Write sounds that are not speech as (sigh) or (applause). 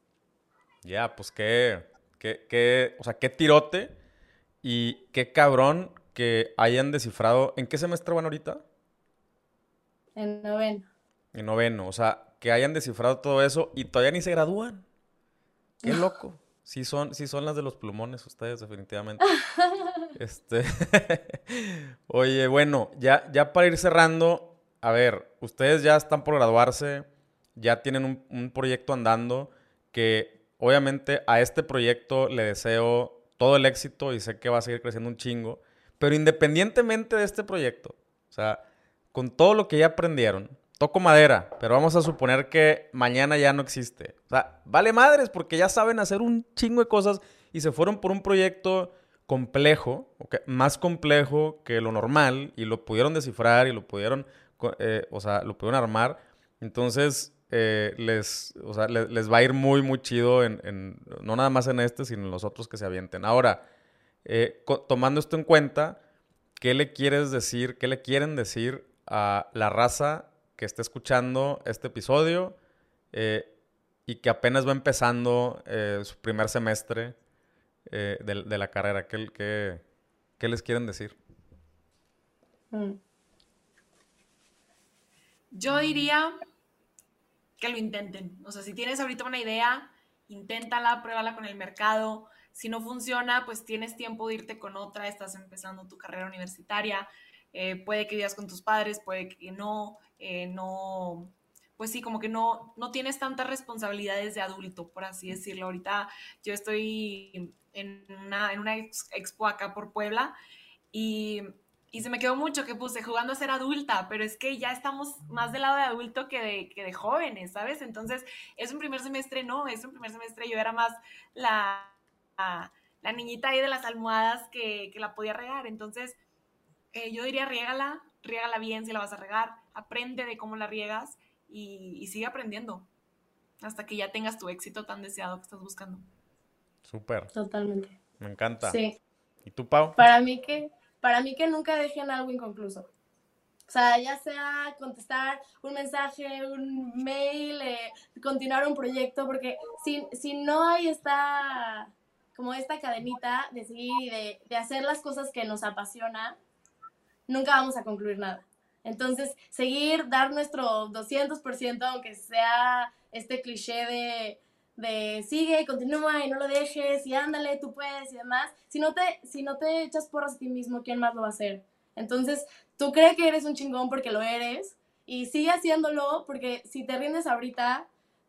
Ya, pues qué, qué, qué, o sea, qué tirote y qué cabrón que hayan descifrado. ¿En qué semestre van ahorita? En noveno. En noveno, o sea, que hayan descifrado todo eso y todavía ni se gradúan. Qué loco. Sí son, sí son las de los plumones ustedes, definitivamente. (laughs) este. (laughs) Oye, bueno, ya, ya para ir cerrando, a ver, ustedes ya están por graduarse, ya tienen un, un proyecto andando que obviamente a este proyecto le deseo todo el éxito y sé que va a seguir creciendo un chingo, pero independientemente de este proyecto, o sea, con todo lo que ya aprendieron, toco madera, pero vamos a suponer que mañana ya no existe. O sea, vale madres porque ya saben hacer un chingo de cosas y se fueron por un proyecto complejo, más complejo que lo normal y lo pudieron descifrar y lo pudieron, eh, o sea, lo pudieron armar. Entonces, eh, les, o sea, les, va a ir muy, muy chido en, no nada más en este, sino en los otros que se avienten. Ahora, eh, tomando esto en cuenta, ¿qué le quieres decir, qué le quieren decir a la raza que esté escuchando este episodio eh, y que apenas va empezando eh, su primer semestre eh, de, la carrera. ¿Qué, qué, les quieren decir? Mm. Yo diría que lo intenten. O sea, si tienes ahorita una idea, inténtala, pruébala con el mercado. Si no funciona, pues tienes tiempo de irte con otra, estás empezando tu carrera universitaria. Puede que vivas con tus padres, puede que no. Eh, no, pues sí, como que no, no tienes tantas responsabilidades de adulto, por así decirlo. Ahorita yo estoy en una, en una expo acá por Puebla y, y, se me quedó mucho que puse jugando a ser adulta, pero es que ya estamos más del lado de adulto que de, que de jóvenes, ¿sabes? Entonces, es un primer semestre, no, es un primer semestre, yo era más la, la, niñita ahí de las almohadas que, que la podía regar. Entonces, eh, yo diría, riégala, riégala bien si la vas a regar, aprende de cómo la riegas y, sigue aprendiendo hasta que ya tengas tu éxito tan deseado que estás buscando. Súper. Totalmente. Me encanta. Sí. ¿Y tú, Pau? Para mí que, para mí que nunca dejen algo inconcluso. O sea, ya sea contestar un mensaje, un mail, eh, continuar un proyecto, porque si, si no hay esta, como esta cadenita de seguir y de, de hacer las cosas que nos apasiona, nunca vamos a concluir nada. Entonces, seguir, dar nuestro 200%, aunque sea este cliché de, de sigue, continúa y no lo dejes y ándale, tú puedes y demás. Si no te, si no te echas porras a ti mismo, ¿quién más lo va a hacer? Entonces, tú crees que eres un chingón porque lo eres y sigue haciéndolo porque si te rindes ahorita,